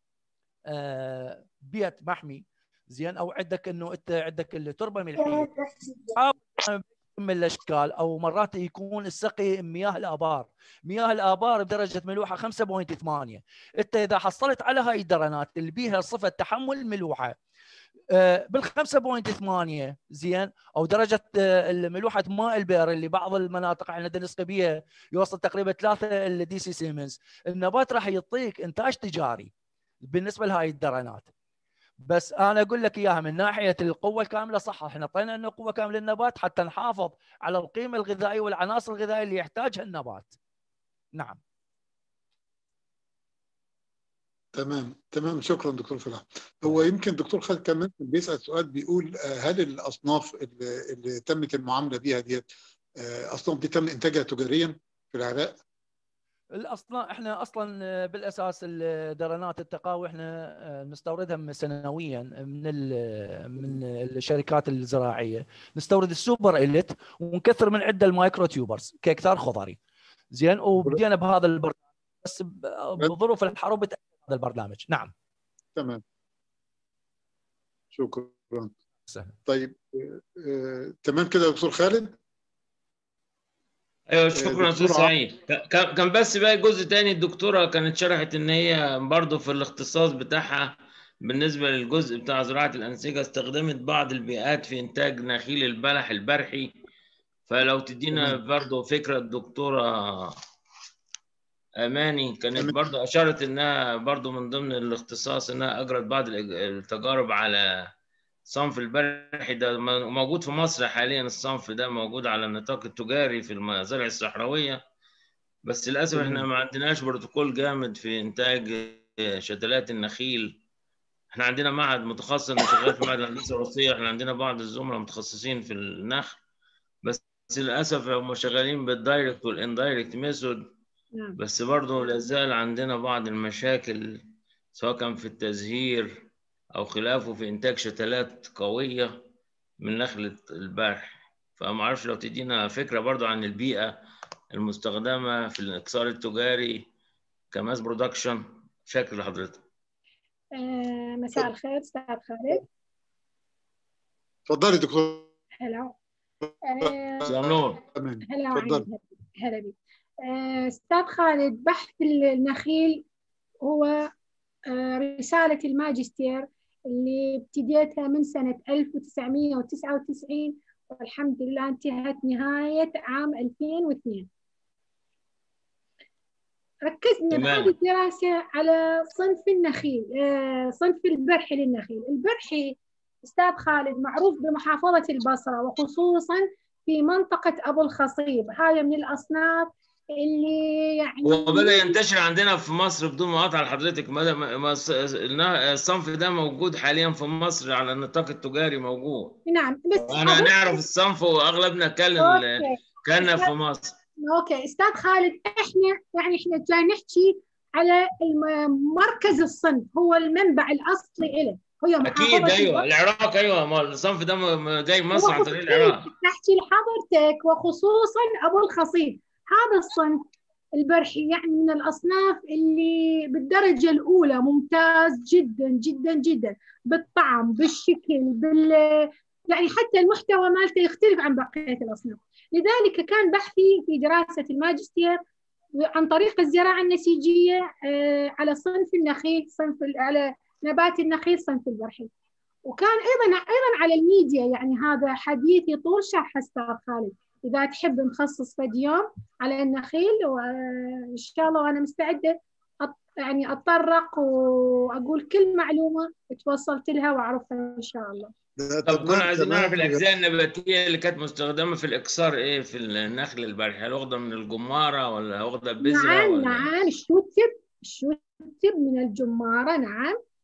آه، بيت محمي زين أو عندك إنه أنت عندك التربة ملحيه حاول من الأشكال أو مرات يكون السقي مياه الآبار. مياه الآبار بدرجة ملوحة 5.8 أنت إذا حصلت على هاي الدرنات اللي بيها صفة تحمل الملوحه آه، بال 5.8 زين؟ أو درجة آه، ملوحة ماء البئر اللي بعض المناطق عندنا نسبه بيها يوصل تقريبا 3 الدي سي سيمنز النبات راح يعطيك إنتاج تجاري بالنسبة لهاي الدرنات. بس أنا أقول لك إياها من ناحية القوة الكاملة صح إحنا اعطينا إنه قوة كاملة للنبات حتى نحافظ على القيمة الغذائية والعناصر الغذائية اللي يحتاجها النبات. نعم. تمام. تمام. شكرا دكتور فلاح. هو يمكن دكتور خالد كمان بيسأل سؤال بيقول آه، هل الأصناف اللي, اللي تمت المعاملة بيها ديت آه، أصناف دي تم إنتاجها تجاريا في العراق؟ الاصلا إحنا أصلا بالأساس الدرنات التقاوي إحنا نستوردها سنويا من ال- من الشركات الزراعية. نستورد السوبر إليت ونكثر من عدة المايكرو تيوبرز ككثار خضري. زين وبدينا بهذا البرنامج بس بظروف الحرب البرنامج. نعم. تمام. شكرا. سهلا. طيب آه، آه، تمام كده يا دكتور خالد؟ أيوه شكرا أستاذ دكتور سعيد. كان بس بقى جزء تاني الدكتورة كانت شرحت إن هي برضه في الاختصاص بتاعها بالنسبة للجزء بتاع زراعة الأنسجة استخدمت بعض البيئات في إنتاج نخيل البلح البرحي. فلو تدينا. برضه فكرة الدكتورة أماني كانت. برضه أشارت إنها برضه من ضمن الاختصاص إنها أجرت بعض التجارب على صنف البرحي ده. موجود في مصر حاليا الصنف ده موجود على النطاق التجاري في المزارع الصحراوية. بس للأسف إحنا. ما عندناش بروتوكول جامد في إنتاج شتلات النخيل. إحنا عندنا معهد متخصص أنا شغال في معهد الهندسة الوصيه إحنا عندنا بعض الزملاء متخصصين في النخل. بس للأسف هم شغالين بالدايركت والاندايركت ميثود نعم بس برضه لازال عندنا بعض المشاكل سواء كان في التزهير أو خلافه في إنتاج شتلات قوية من نخلة البرح. فما أعرفش لو تدينا فكرة برضه عن البيئة المستخدمة في الإكسار التجاري كماس برودكشن شكل لحضرتك آه، مساء الخير أستاذ خالد. اتفضلي دكتور. هلا. آه، مساء النور تمام هلا تفضل. وعين هلا بك أستاذ خالد بحث النخيل هو آه، رسالة الماجستير اللي ابتديتها من سنة 1999 والحمد لله انتهت نهاية عام 2002 ركزنا. بهذه الدراسة على صنف النخيل آه، صنف البرحي للنخيل. البرحي أستاذ خالد معروف بمحافظة البصرة وخصوصا في منطقة أبو الخصيب. هذا من الأصناف اللي يعني وبدأ ينتشر عندنا في مصر بدون مقاطعة لحضرتك مدى الصنف ده موجود حاليا في مصر على النطاق التجاري موجود. نعم بس أنا نعرف الصنف وأغلبنا كان أوكي. كان في مصر. أوكي. أستاذ خالد إحنا يعني إحنا جاي نحكي على مركز الصنف هو المنبع الأصلي له هي أكيد أيوه. العراق أيوه ما الصنف ده جاي مصر عن طريق العراق. تحكي لحضرتك وخصوصا أبو الخصيب هذا الصنف البرحي يعني من الأصناف اللي بالدرجة الأولى ممتاز جدا جدا جدا. بالطعم بالشكل بال يعني حتى المحتوى مالته يختلف عن بقية الأصناف. لذلك كان بحثي في دراسة الماجستير عن طريق الزراعة النسيجية آه، على صنف النخيل صنف على نبات النخيل صنف البرحي. وكان أيضا أيضا على الميديا يعني هذا حديث يطول شرح أستاذ خالد. إذا تحب نخصص فد يوم على النخيل وإن شاء الله وأنا مستعدة أط- يعني اتطرق وأقول كل معلومة توصلت لها وأعرفها إن شاء الله. طب كنا عايزين نعرف الأجزاء النباتية اللي كانت مستخدمة في الإكسار إيه في النخل البرحي هل واخدة من الجمارة ولا واخدة بذرة نعم ولا؟ نعم. الشوتب الشوتب من الجمارة؟ نعم.